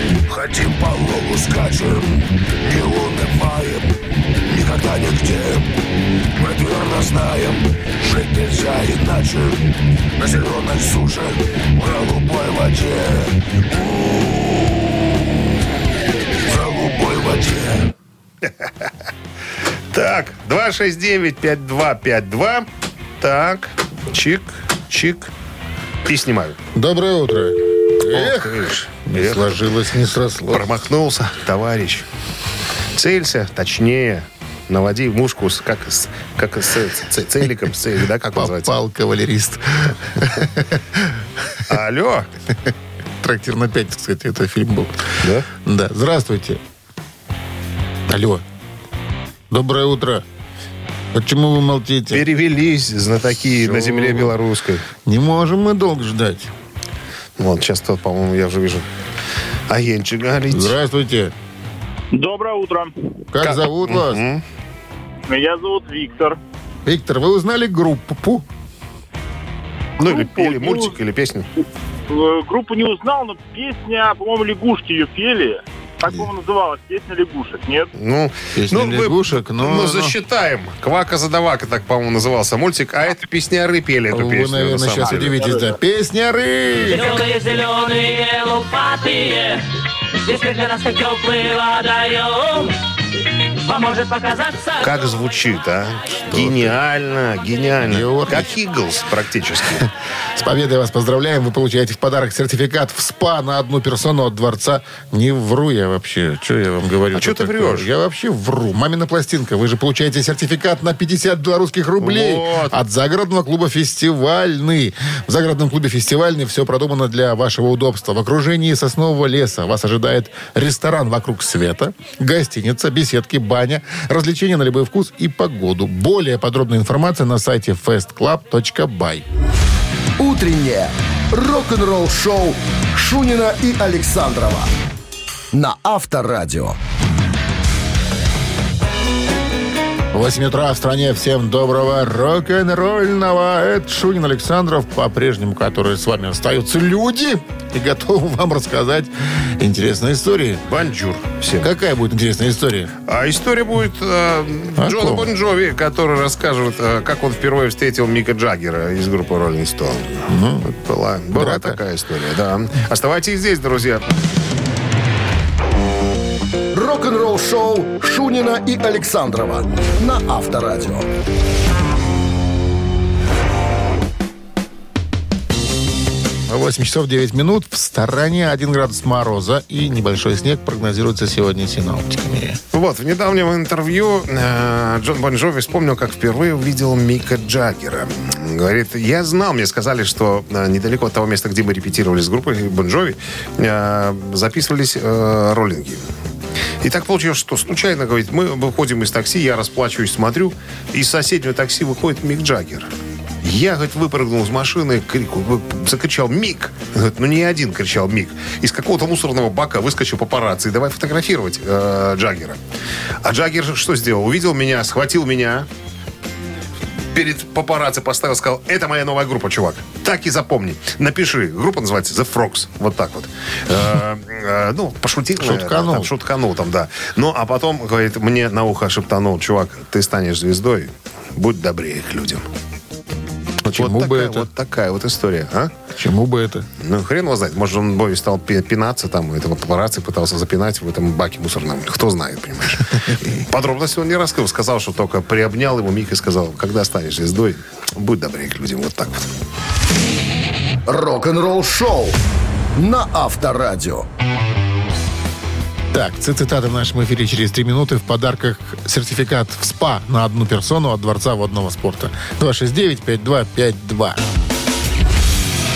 хотим по лугу скачем Не унываем, никогда нигде Мы твердо знаем, жить нельзя иначе На зеленой суше, в голубой воде У-у-у, В голубой воде Так, 269-5252. Так, чик, чик. И снимаю. Доброе утро. Ох, Эх, видишь, не эх, сложилось, не срослось. промахнулся, товарищ. Целься, точнее, наводи мушку, с- как, с, как с, ц- целиком, с целью, да, как называется? Попал кавалерист. Алло. Трактир на 5, кстати, это фильм был. Да? Да. Здравствуйте. Алло. Доброе утро. Почему вы молчите? Перевелись знатоки на земле белорусской. Не можем мы долго ждать. Вот, сейчас тот, по-моему, я уже вижу. Агенчик говорит. Здравствуйте. Доброе утро. Как, Как- зовут вас? Меня зовут Виктор. Виктор, вы узнали группу? Ну, или, группу или не мультик, или песню. Э, Группу не узнал, но песня, по-моему, лягушки ее пели. Так, по-моему, называлась песня лягушек, нет? Ну, Песня ну, вы- лягушек, но... Ну, засчитаем. Квака задавака, так, по-моему, назывался мультик. А это песняры пели эту Вы, песню. Ну, на наверное, самом сейчас деле. удивитесь, да. Песняры! Теплые, зеленые, лопатые Здесь как для нас как теплый водоем Поможет показаться Как звучит, а? Гениально, гениально. Георгий. Как Иглс практически. С победой вас поздравляем. Вы получаете в подарок сертификат в СПА на одну персону от дворца. Не вру я вообще. Что я вам говорю? А чё ты такое? врешь? Я вообще вру. Мамина пластинка. Вы же получаете сертификат на 50 белорусских рублей Вот. от загородного клуба «Фестивальный». В загородном клубе «Фестивальный» все продумано для вашего удобства. В окружении соснового леса вас ожидает ресторан вокруг света, гостиница, беседки, баня, развлечения на любой вкус и погоду. Более подробная информация на сайте festclub.by. «Утреннее рок-н-ролл-шоу» Шунина и Александрова на Авторадио. 8 утра в стране. Всем доброго рок-н-ролльного. Это Шунин Александров, по-прежнему, которые с вами остаются люди и готовы вам рассказать интересные истории. Банджур всем. Какая будет интересная история? А история будет э, О Джона ком? Бон Джови, который расскажет, э, как он впервые встретил Мика Джаггера из группы Rolling Stone. Вот была, была драка. такая история, да. Оставайтесь здесь, друзья. Рок-н-ролл-шоу Шунина и Александрова на Авторадио. 8 часов 9 минут. В стороне 1 градус мороза и небольшой снег прогнозируется сегодня синоптиками. Вот, в недавнем интервью э, Джон Бон Джови вспомнил, как впервые увидел Мика Джаггера. Говорит, я знал, мне сказали, что э, недалеко от того места, где мы репетировали с группой Бон Джови, э, записывались э, роллинги. И так получилось, что случайно, говорит, мы выходим из такси, я расплачиваюсь, смотрю, из соседнего такси выходит Мик Джаггер. Я, говорит, выпрыгнул из машины, крику, закричал «Мик!» Говорит, ну не один кричал «Мик!» Из какого-то мусорного бака выскочил папарацци, давай фотографировать э, Джаггера. А Джаггер что сделал? Увидел меня, схватил меня, перед папарацци поставил, сказал, это моя новая группа, чувак. Так и запомни. Напиши. Группа называется The Frogs. Вот так вот. Э, э, Ну, пошутил. наверное, Шутканул. там, Шутканул там, да. Ну, а потом, говорит, мне на ухо шептанул, чувак, ты станешь звездой, будь добрее к людям. Почему вот бы такая, это? Вот такая вот история, а? К Чему бы это? Ну, хрен его знает. Может, он Бови стал пи- пинаться там, этого папарацци пытался запинать в этом баке мусорном. Кто знает, понимаешь. Подробности он не раскрыл. Сказал, что только приобнял его Мик и сказал, когда станешь звездой, будь добрее к людям. Вот так вот. Рок-н-ролл-шоу на Авторадио. Так, цитаты в нашем эфире через 3 минуты. В подарках сертификат в СПА на одну персону от Дворца водного спорта. 269-5252.